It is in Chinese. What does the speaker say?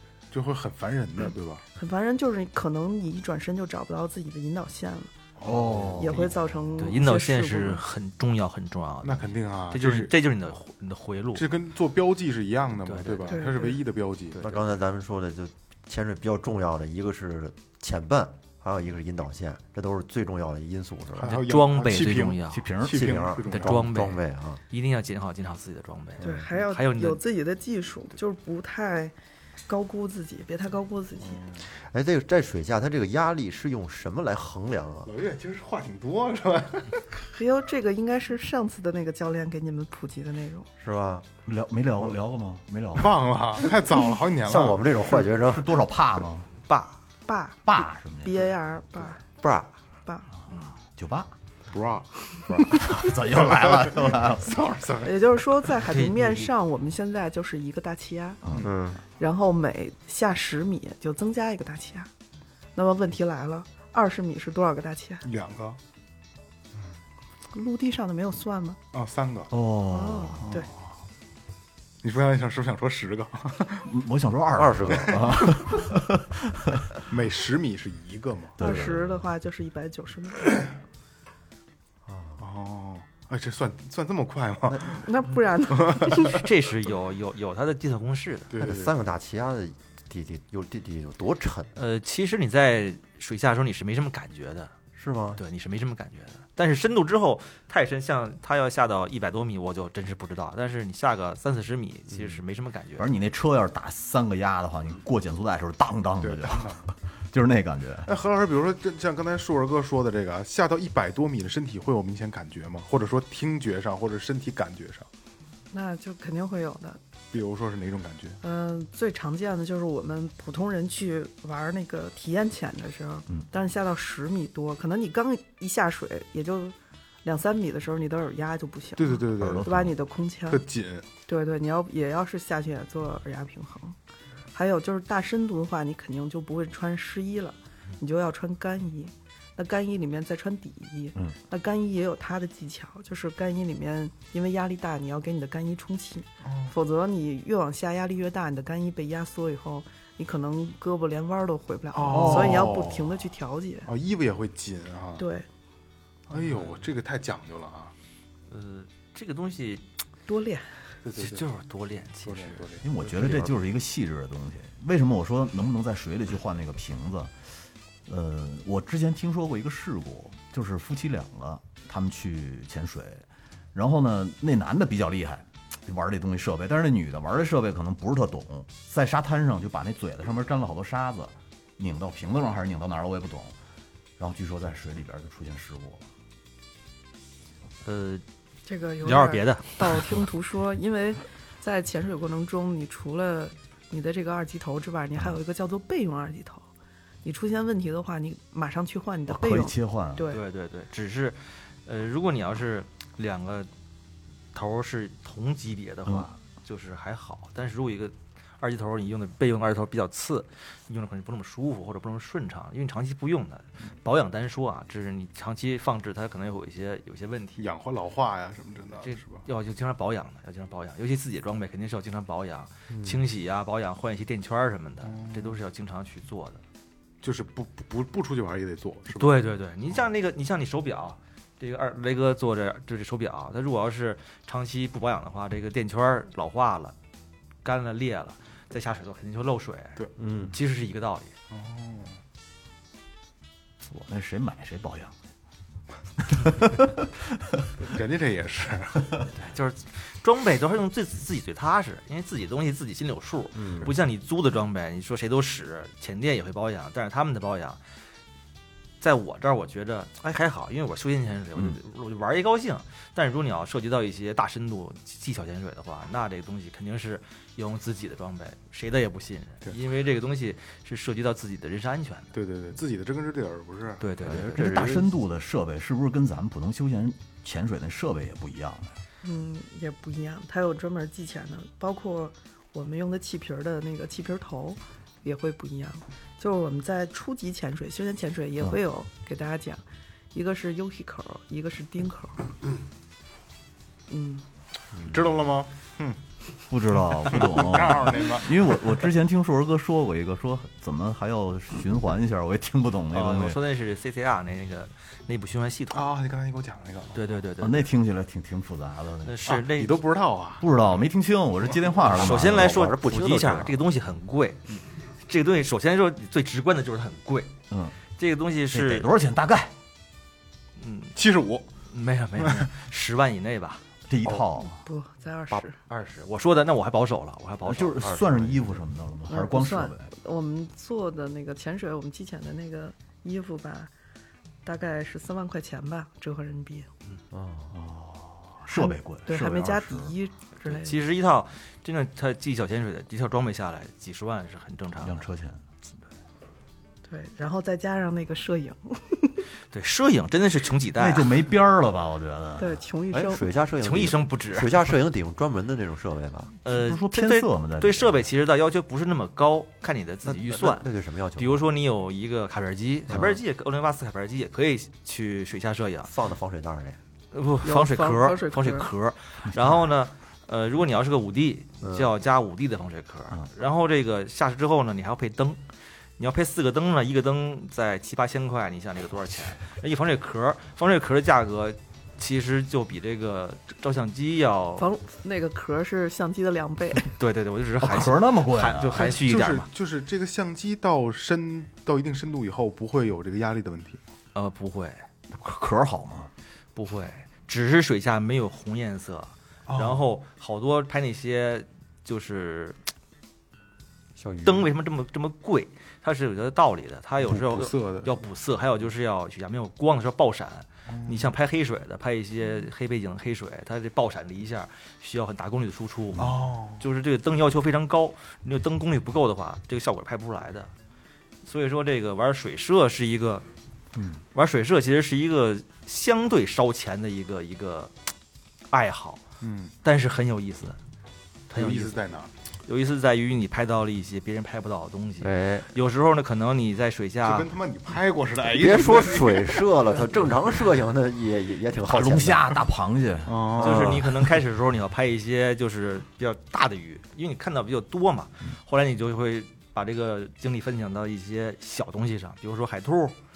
就会很烦人的，对吧？很烦人，就是你可能你一转身就找不到自己的引导线了，哦，也会造成对，一引导些线事故是很重要很重要的。那肯定啊，这就是是这就是你的回你的回路。这跟做标记是一样的嘛，对对吧？对对它是唯一的标记。那刚才咱们说的就潜水比较重要的一个是潜伴，还有一个是引导线，这都是最重要的因素，是吧？还有装备气最瓶重要气瓶儿气气瓶瓶儿最重的要装备装备啊，一定要检好检好自己的装备。对，还要还有你的有自己的技术，就是不太高估自己，别太高估自己。嗯哎，这个在水下，它这个压力是用什么来衡量啊？老岳今儿话挺多是吧？ 还有这个应该是上次的那个教练给你们普及的内容，是吧？聊没聊聊过吗？没 聊过，忘了，啊太早了，好几年了。像我们这种坏学生是，多少帕吗？爸爸霸什么的， B A R 爸爸 爸，酒吧， bra， 怎又来了？又来了。 sorry sorry， 也就是说在海平面上，我们现在就是一个大气压，嗯，然后每下十米就增加一个大气压。那么问题来了，二十米是多少个大气压？两个啊、陆地上的没有算吗？哦三个。 哦，，对，你说想想是不是想说十个？我想说二二十十，个，每十米是一个嘛？对二十的话就是一百九十米。哦，哎，这算算这么快 吗？ 那不然呢？这是有有有它的计测公式的。对那对得对，三个大气压的底底有底底有多沉，呃，其实你在水下的时候你是没什么感觉的，是吗？对，你是没什么感觉的。但是深度之后太深，像它要下到一百多米，我就真是不知道。但是你下个三四十米，其实是没什么感觉。反正你那车要是打三个压的话，你过减速带的时候当当的对就， 就是那感觉。哎，何老师，比如说，这像刚才树儿哥说的这个啊，下到一百多米的身体会有明显感觉吗？或者说听觉上，或者身体感觉上， 那就肯定会有的。比如说是哪种感觉？嗯、最常见的就是我们普通人去玩那个体验潜的时候，嗯但是下到十米多，可能你刚一下水也就两三米的时候，你的耳压就不行，对对，对对耳对，朵对吧？你的空腔特，紧，对对，你要也要是下去也做耳压平衡。还有就是大深度的话，你肯定就不会穿湿衣了，你就要穿干衣。那干衣里面再穿底衣，嗯那干衣也有它的技巧，就是干衣里面因为压力大，你要给你的干衣充气，否则你越往下压力越大，你的干衣被压缩以后，你可能胳膊连弯儿都回不了了，哦所以你要不停的去调节。哦，衣服也会紧啊。对，哎呦，这个太讲究了啊！呃，这个东西多练，对其对实对，就是多练，其多实练多练。因为我觉得这就是一个细致的东西。为什么我说能不能在水里去换那个瓶子？呃，我之前听说过一个事故，就是夫妻两个他们去潜水，然后呢，那男的比较厉害，玩这东西设备，但是那女的玩这设备可能不是特懂，在沙滩上就把那嘴子上面沾了好多沙子，拧到瓶子上还是拧到哪儿了我也不懂，然后据说在水里边就出现事故了。呃，这个有聊点别的，道听途说，因为在潜水过程中，你除了你的这个二级头之外，你还有一个叫做备用二级头。你出现问题的话，你马上去换你的备可以用。切换啊，对，对对对，只是，呃，如果你要是两个头儿是同级别的话，就是还好；但是如果一个二级头儿你用的备用的二级头儿比较次，你用的可能不那么舒服或者不那么顺畅，因为你长期不用它。保养单说啊，就是你长期放置它可能有一些有一些问题，氧化老化呀什么之类这的，是吧？要就经常保养的，要经常保养，尤其自己的装备肯定是要经常保养、清洗啊、保养、换一些垫圈儿什么的，这都是要经常去做的。就是不不不不出去玩也得做，是吧？对对对，你像那个，你像你手表，这个二雷哥做这这这手表，它如果要是长期不保养的话，这个垫圈儿老化了、干了、裂了，再下水的话肯定就漏水。嗯，其实是一个道理。我那谁买谁保养。人家这也是，就是装备都是用最自己最踏实，因为自己东西自己心里有数，不像你租的装备，你说谁都使，浅店也会保养，但是他们的保养，在我这儿我觉着哎还好，因为我休闲潜水，我就、我就玩儿一高兴。但是如果你要涉及到一些大深度技巧潜水的话，那这个东西肯定是要用自己的装备，谁的也不信任，因为这个东西是涉及到自己的人身安全呃的。 对对对，自己的知根知底儿不是？对对对，这大深度的设备是不是跟咱们普通休闲潜水那设备也不一样呢？嗯，也不一样。它有专门系钱的，包括我们用的气瓶儿的那个气瓶儿头也会不一样。就是我们在初级潜水、休闲潜水嗯也会有给大家讲，一个是 Yuki 口儿，一个是丁口儿。嗯，知道了吗？不知 道，不懂。告诉你们，因为我我之前听硕儿哥说过一个，说怎么还要循环一下，我也听不懂那哦，东我西。说那是 CCR 那那个内部循环系统。啊，你刚才你给我讲那个，对对对对啊，那听起来挺挺复杂的，那是那你都不知道啊？不知道没听清，我是接电话还是干嘛首先来我说，是不普听及都一知下道，这个东西很贵。这个东西首先说最直观的就是很贵。嗯，这个东西这得是多少钱？大概嗯，七十五，没有没有，没有十万以内吧。这一哦套，不在二八十，二十，我说的那我还保守了，我还保守，就是20算上衣服什么的了吗？嗯还是光设备？啊我们做的那个潜水，我们机潜的那个衣服吧，大概是三万块钱吧，折合人民币。设备贵，对，设备还没加20底衣之类的。其实一套真的，它技巧潜水的一套装备下来几十万是很正常一辆的。车钱。对，然后再加上那个摄影，对，摄影真的是穷几代、那啊，就没边儿了吧？我觉得，对，，穷一哎，生。水下摄影穷得一生不止。水下摄影得用专门的那种设备吧？呃，不是说这偏对色吗在里对面设备其实的要求不是那么高，看你的自那己预算那。那对什么要求？比如说你有一个卡片机，卡片机也可欧林巴斯卡片机也可以去水下摄影，放到防水袋儿里，呃不有防水壳防儿，防水防水壳壳儿。然后呢，呃，如果你要是个五 D，就要加五 D 的防水壳儿。然后这个下池之后呢，你还要配灯，你要配四个灯呢，一个灯在七八千块，你想这个多少钱？那一个防水壳儿，防水壳儿的价格其实就比这个照相机要，防那个壳是相机的两倍，对对对，我就只是含蓄壳儿那么贵啊含就含蓄一点嘛。就是就是这个相机到深到一定深度以后，不会有这个压力的问题。呃，不会，壳儿好吗？不会，只是水下没有红颜色，然后好多拍那些就是小鱼灯为什么这么这么贵，它是有它的道理的，它有时候补色的要补色，还有就是要水下没有光的时候爆闪。嗯你像拍黑水的，拍一些黑背景、黑水，它这爆闪的一下需要很大功率的输出，哦，就是这个灯要求非常高，你这灯功率不够的话，这个效果拍不出来的。所以说，这个玩水射是一个，嗯，玩水射其实是一个相对烧钱的一个一个嘖爱好，嗯，但是很有意思，很有有意意思思。在哪儿？有意思在于你拍到了一些别人拍不到的东西。哎，有时候呢，可能你在水就下跟他妈你拍过似的。哎呀别说水射了，它正常摄影的也也也挺大耗钱的龙虾、大螃蟹，哦，就是你可能开始的时候你要拍一些就是比较大的鱼，因为你看到比较多嘛，后来你就会把这个精力分享到一些小东西上，比如说海兔。